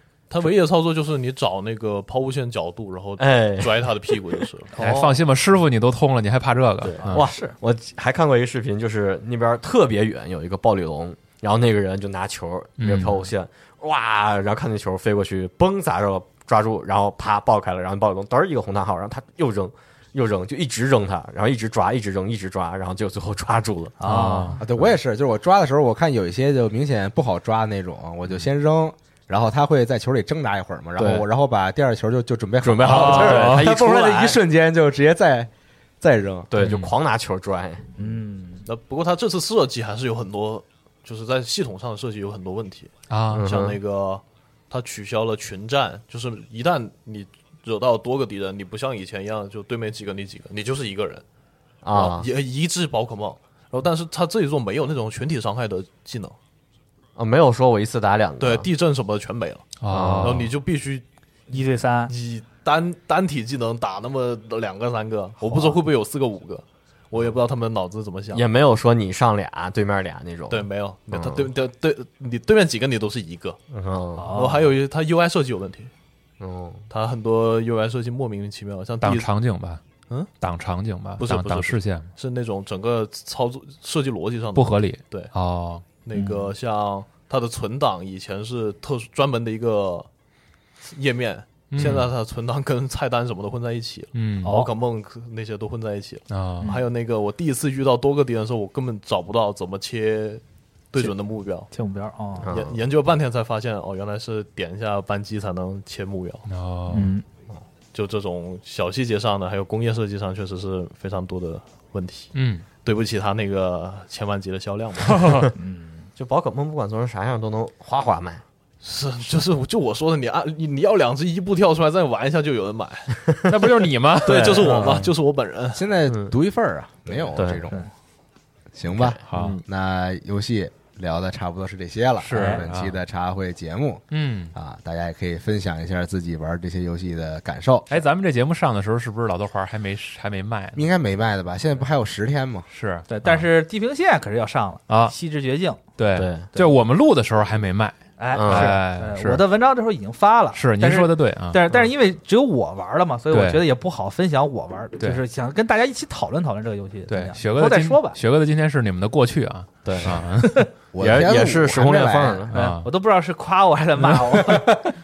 他唯一的操作就是你找那个抛物线角度，然后哎，拽他的屁股就是了。哎，放心吧，师傅你都通了，你还怕这对个？嗯哇，是我还看过一个视频，就是那边特别远有一个暴力龙，然后那个人就拿球嗯一个抛物线，哇，然后看那球飞过去，嘣砸着抓住，然后啪爆开了，然后暴力龙嘚儿一个红叹号，然后他又扔又扔，就一直扔他，然后一直抓，一直扔，一直抓，然后就最后抓住了。啊，啊，对我也是，就是我抓的时候，我看有一些就明显不好抓那种，我就先扔，然后它会在球里挣扎一会儿嘛，然后对我然后把第二球就就准备好，准备好了就哦是它它一蹦出来出的来一瞬间就直接再再扔，对，嗯就狂拿球拽，嗯，那不过他这次设计还是有很多，就是在系统上的设计有很多问题，啊，嗯像那个他取消了群战，就是一旦你惹到多个敌人，你不像以前一样就对面几个你几个，你就是一个人啊也一致宝可梦。然后，但是他这一座没有那种群体伤害的技能，啊，没有说我一次打两个，对地震什么的全没了，然后啊，你就必须一对三，以单单体技能打那么两个三个，我不知道会不会有四个五个，我也不知道他们脑子怎么想。也没有说你上俩对面俩那种，对，没有，没有他嗯对对对，你对面几个你都是一个。嗯然后哦还有一，他 UI 设计有问题，嗯，他很多 UI 设计莫名其妙，像挡第场景吧，嗯，挡场景吧，不是挡不是挡不是嗯视线是那种整个操作设计逻辑上的不合理。对哦，那个像它的存档以前是特殊专门的一个页面，嗯现在它的存档跟菜单什么都混在一起了，嗯宝可梦那些都混在一起了。啊，还有那个，我第一次遇到多个敌人的时候，我根本找不到怎么切对准的目标，切目标哦，嗯啊研研究半天才发现，哦，原来是点一下扳机才能切目标。哦，嗯，就这种小细节上的，还有工业设计上，确实是非常多的问题。嗯，对不起，它那个千万级的销量吧，就宝可梦不管做成啥样都能哗哗卖，是就是就我说的，你按你你要两只一步跳出来再玩一下就有人买，那不就是你吗？对，就是我嘛，就是我本人。现在嗯独一份儿啊，没有对这种对，行吧？ 好，那游戏聊的差不多是这些了，是啊本期的茶话会节目嗯，啊，大家也可以分享一下自己玩这些游戏的感受，哎，咱们这节目上的时候，是不是老豆花还没还没卖呢？应该没卖的吧？现在不还有十天吗？是，对，但是地平线可是要上了啊西之绝境，对对，就是我们录的时候还没卖，哎，嗯哎是是对，我的文章这时候已经发了，是您但是说的对啊，但是但是因为只有我玩了嘛，所以我对觉得也不好分享我玩，对就是想跟大家一起讨论讨论这个游戏。怎么对样雪以哥后的再今说吧。雪哥的今天是你们的过去啊，对啊我也的天也我是时还空没裂来缝呢。呢，哎啊我，都不知道是夸我还是骂 我。